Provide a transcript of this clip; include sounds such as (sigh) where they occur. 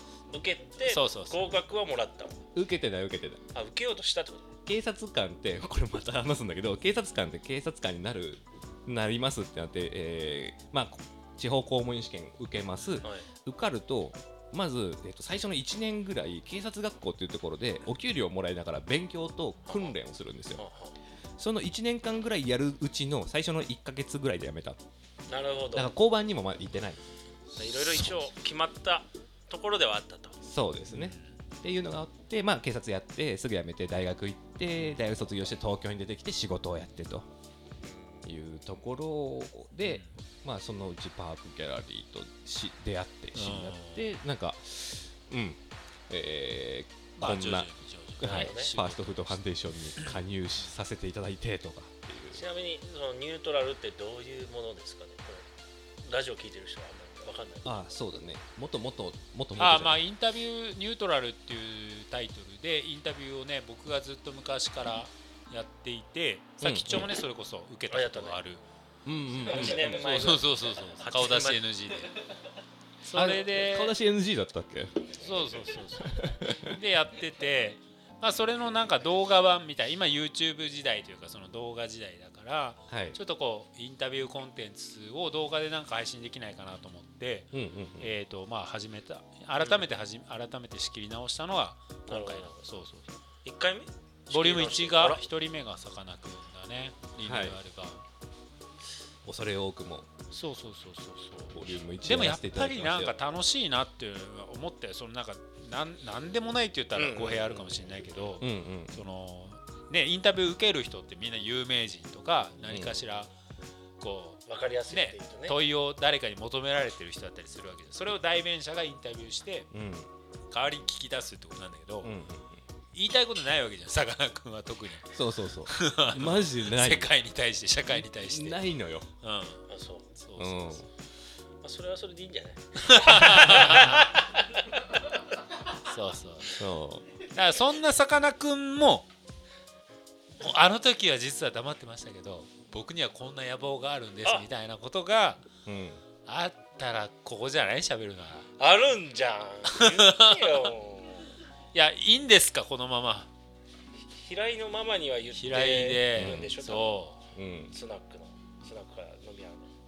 受けてそうそうそう合格はもらったの。受けてない受けてないあ受けようとしたってこと。警察官ってこれまた話すんだけど警察官って警察官になるなりますってなって、えーまあ地方公務員試験受けますはい。受かるとまず、えっと最初の1年ぐらい警察学校っていうところでお給料もらいながら勉強と訓練をするんですよはその1年間ぐらいやるうちの最初の1ヶ月ぐらいでやめただかあなるほど。ら交番にもまだ行ってないいろいろ一応決まったところではあったと。そうですねっていうのがあって、まあ、警察やってすぐ辞めて大学行って大学卒業して東京に出てきて仕事をやってというところで、まあ、そのうちパークギャラリーとし出会って知り合ってなんかうんえーまあこん徐な々に徐々にはい、なるフほどねァーストフードファンデーションに加入しさせていただいてとかっていうちなみにそのニュートラルってどういうものですかねこれラジオ聞いてる人はあんまりわかんないああそうだねもっともっともっともっとじゃあないまあインタビュー「ニュートラル」っていうタイトルでインタビューをね僕がずっと昔からやっていてさっきちょもねそれこそ受けたことがあるうんうんうん1年前そうそうそうそうそう顔出し NG (laughs) でそれであ顔出し NG だったっけそうそうそうそうでやってて、まあ、それのなんか動画版みたい今 YouTube 時代というかその動画時代だからはいちょっとこうインタビューコンテンツを動画でなんか配信できないかなと思って、うんうんうんえーとまあ、始めた改めて始め改めて仕切り直したのが今回なのるほどそうそうそう1回目ボリューム1あがら1人目がさかなクンだねリニューアルが、恐れ多くもそうそうそうそうそうボリューム1でもやっせていたぱだきりまなしんたか楽しいなって思ってそのなんかなんなんでもないって言ったら語弊あるかもしれないけど、うんうんそのねインタビュー受ける人ってみんな有名人とか何かしらこ分かりやすういっねていうとね問いを誰かに求められてる人だったりするわけでそれを代弁者がインタビューしてうん代わりに聞き出すってことなんだけど、うんうん言いたいことないわけじゃんさかなクンは特にそうそうそうマジでない世界に対して社会に対して。ないのようんあそう、そううそうんまあ、それはそれでいいんじゃないそうそうそだからそんなさかなクンもあの時は実は黙ってましたけど僕にはこんな野望があるんですあみたいなことがううんあったらここじゃない喋るなら (laughs) あるんじゃん言ってよいやいいんですかこのまま平井のママには言って平井でるんでしょそうんスナックのスナックから飲み屋